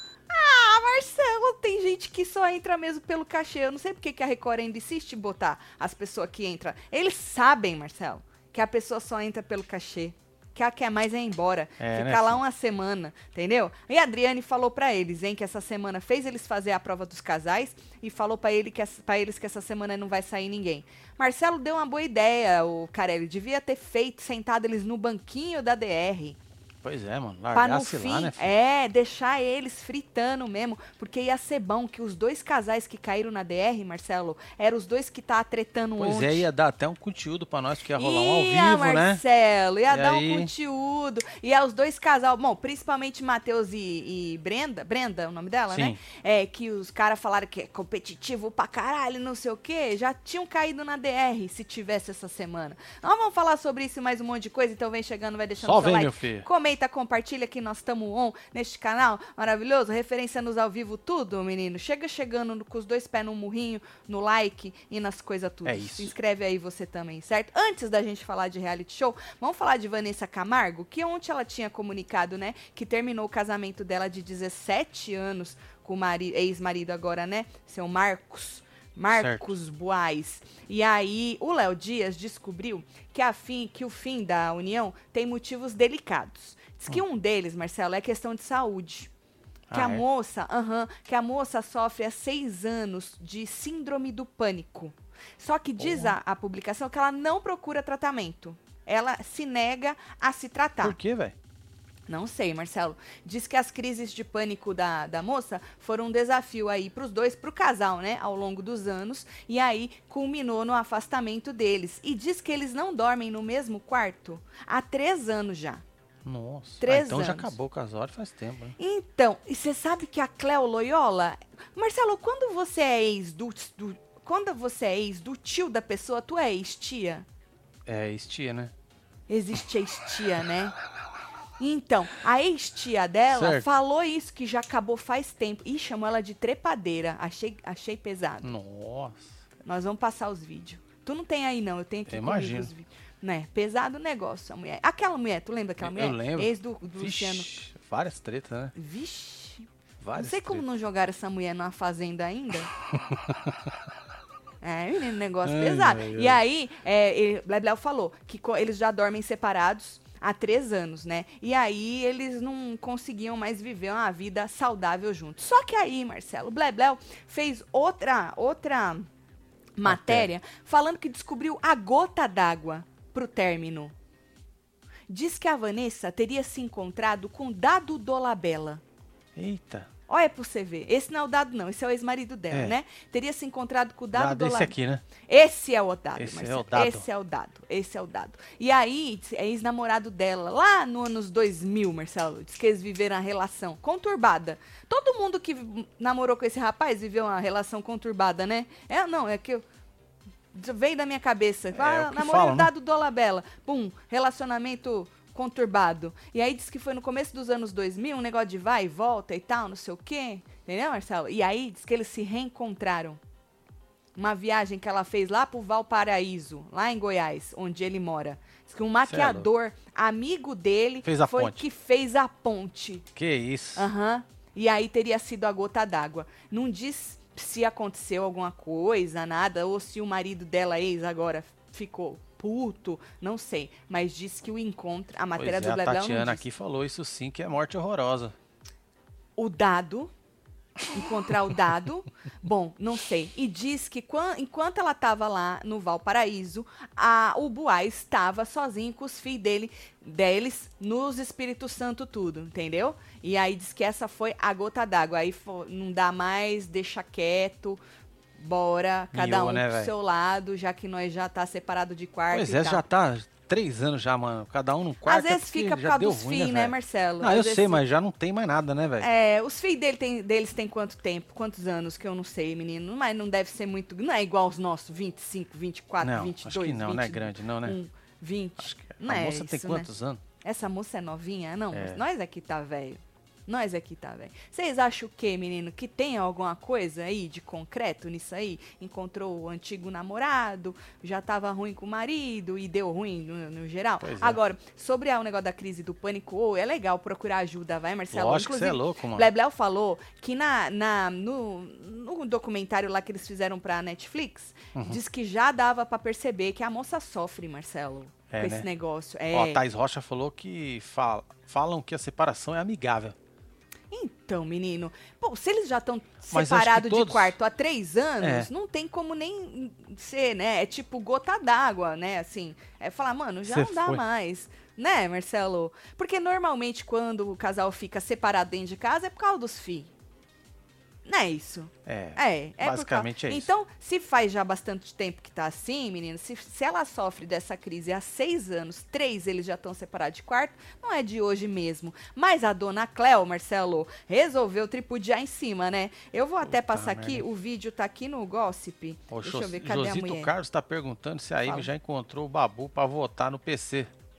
Ah, Marcelo, tem gente que só entra mesmo pelo cachê. Eu não sei porque que a Record ainda insiste em botar as pessoas que entram. Eles sabem, Marcelo, que a pessoa só entra pelo cachê. Que a quer mais é ir embora. É, Ficar né, lá filho? uma semana, entendeu? E a Adriane falou pra eles, hein, que essa semana fez eles fazer a prova dos casais e falou pra ele que para eles que essa semana não vai sair ninguém. Marcelo deu uma boa ideia, o Carelli devia ter feito sentado eles no banquinho da DR. Pois é, mano. Pra no Largasse fim, lá, né? filho? é, deixar eles fritando mesmo, porque ia ser bom que os dois casais que caíram na DR, Marcelo, eram os dois que tá tretando Pois ontem. é, ia dar até um conteúdo pra nós, que ia rolar um ao Ia, vivo, né? Marcelo, ia E dar um aí? conteúdo. Ia os dois casal, bom, principalmente Matheus e, e Brenda, Brenda é o nome dela, né? Sim. É, que os caras falaram que é competitivo pra caralho, não sei o quê, já tinham caído na DR se tivesse essa semana. Nós vamos falar sobre isso e mais um monte de coisa, então vem chegando, vai deixando Só seu vem, like. meu filho. Comenta, compartilha que nós estamos on neste canal maravilhoso, referência nos ao vivo tudo, menino. Chega chegando no- com os dois pés no murrinho, no like e nas coisas tudo. É isso. Se inscreve aí você também, certo? Antes da gente falar de reality show, vamos falar de Vanessa Camargo, que ontem ela tinha comunicado, né, que terminou o casamento dela de 17 anos com o mari- ex-marido agora, né, seu Marcos. Marcos Buais. E aí, o Léo Dias descobriu que, a fim, que o fim da união tem motivos delicados. Diz que um deles, Marcelo, é questão de saúde. Que Hum. Ah, a é? moça, aham, que a moça sofre há seis anos de síndrome do pânico. Só que diz a, a publicação que ela não procura tratamento. Ela se nega a se tratar. Por quê, velho? Não sei, Marcelo. Diz que as crises de pânico da, da moça foram um desafio aí pros dois, pro casal, né, ao longo dos anos. E aí culminou no afastamento deles. E diz que eles não dormem no mesmo quarto há três anos já. Nossa. Ah, Três então já anos. acabou o casório faz tempo, né? Então, e você sabe que a Cleo Loyola. Marcelo, quando você é ex do, do- Quando você é ex do tio da pessoa, tu é ex-tia? É, estia, né? Existe a ex-tia, né? Então, a ex-tia dela Certo. falou isso que já acabou faz tempo. E chamou ela de trepadeira. Achei, achei pesado. Nossa. Nós vamos passar os vídeos. Tu não tem aí, não. Eu tenho aqui Eu comigo imagino. os vídeos. Né? Pesado o negócio, a mulher. Aquela mulher, tu lembra aquela Eu mulher? lembro. Ex do, do Vixe, Luciano. várias tretas, né? Vixe. Várias não sei como tretas. não jogaram essa mulher numa fazenda ainda. É, menino, negócio Ai, pesado. ai, E aí, é, ele- Bleblau falou que co- eles já dormem separados há três anos, né? E aí eles não conseguiam mais viver uma vida saudável juntos. Só que aí, Marcelo, Bleblau fez outra, outra matéria falando que descobriu a gota d'água pro término. Diz que a Vanessa teria se encontrado com Dado Dolabella. Eita. Olha pra você ver. Esse não é o dado, não. Esse é o ex-marido dela, É. né? Teria se encontrado com o dado, Dado do esse lado. aqui, né? Esse é o dado, Esse é Marcelo. o dado. Esse é o dado. Esse é o dado. E aí, diz- é ex-namorado dela, lá no anos 2000, Marcelo, diz que eles viveram a relação conturbada. Todo mundo que vi- namorou com esse rapaz viveu uma relação conturbada, né? É, não, é que eu... Veio da minha cabeça. o ah, que namorei falam, o né? dado Dolabella. Pum, relacionamento conturbado. E aí diz que foi no começo dos anos 2000, um negócio de vai e volta e tal, não sei o quê. Entendeu, Marcelo? E aí diz que eles se reencontraram. Uma viagem que ela fez lá pro Valparaíso, lá em Goiás, onde ele mora. Diz que um maquiador, amigo dele, é Fez a foi ponte. que fez a ponte. Que isso. Aham. E aí teria sido a gota d'água. Não diz se aconteceu alguma coisa, nada, ou se o marido dela, ex, agora ficou puto, não sei. Mas diz que o encontro, a Pois matéria é, do a Blá Blá não Tatiana diz. aqui falou isso sim, que é morte horrorosa. O dado, encontrar o dado, bom, não sei. E diz que quan- enquanto ela estava lá no Valparaíso, a, o Buá estava sozinho com os filhos dele, deles, nos Espírito Santo tudo, entendeu? E aí diz que essa foi a gota d'água. Aí fo- não dá mais, deixa quieto, bora, cada Miou, um né, pro véi? seu lado, já que nós já tá separado de quarto Pois e é, tal. já tá três anos já, mano. Cada um num quarto. Às vezes fica por causa dos fins, né, Marcelo? Marcelo? Não, Às eu vezes sei, fica. mas já não tem mais nada, né, velho? É, os filhos dele tem, deles tem quanto tempo? Quantos anos? Que eu não sei, menino. Mas não deve ser muito. Não é igual aos nossos, 25, 24, não, 22, acho que não, 20, não é grande, não, né? 20. Acho que um, não a é moça tem isso, né? quantos anos? Essa moça é novinha? Não, É. nós aqui tá velho. Nós aqui tá velho. Vocês acham o quê, menino? Que tem alguma coisa aí de concreto nisso aí? Encontrou o antigo namorado, já tava ruim com o marido e deu ruim no, no geral? Pois é. Agora, sobre ah, o negócio da crise do pânico, ô, é legal procurar ajuda, vai, Marcelo? Lógico que você é Inclusive, louco, mano. Blebleu falou que na, na- no, no documentário lá que eles fizeram pra Netflix, Uhum. diz que já dava pra perceber que a moça sofre, Marcelo, É, com esse né? negócio. Ó, É. a Thais Rocha falou que fala- falam que a separação é amigável. Então, menino, pô, se eles já estão Mas acho separados que de todos- quarto há três anos, É. não tem como nem ser, né? É tipo gota d'água, né? Assim, é falar, mano, já Cê não dá foi. mais. Né, Marcelo? Porque normalmente quando o casal fica separado dentro de casa é por causa dos filhos. Não é isso? É. É, é Basicamente por causa- é isso. Então, se faz já bastante tempo que tá assim, menino, se, se ela sofre dessa crise há seis anos, três eles já estão separados de quarto, não é de hoje mesmo. Mas a dona Cléo, Marcelo, resolveu tripudiar em cima, né? Eu vou até passar aqui, merda. o vídeo tá aqui no Gossip. O Deixa eu ver, cadê a Josito mulher? Carlos tá perguntando se a Fala. Ivy já encontrou o Babu pra votar no PC.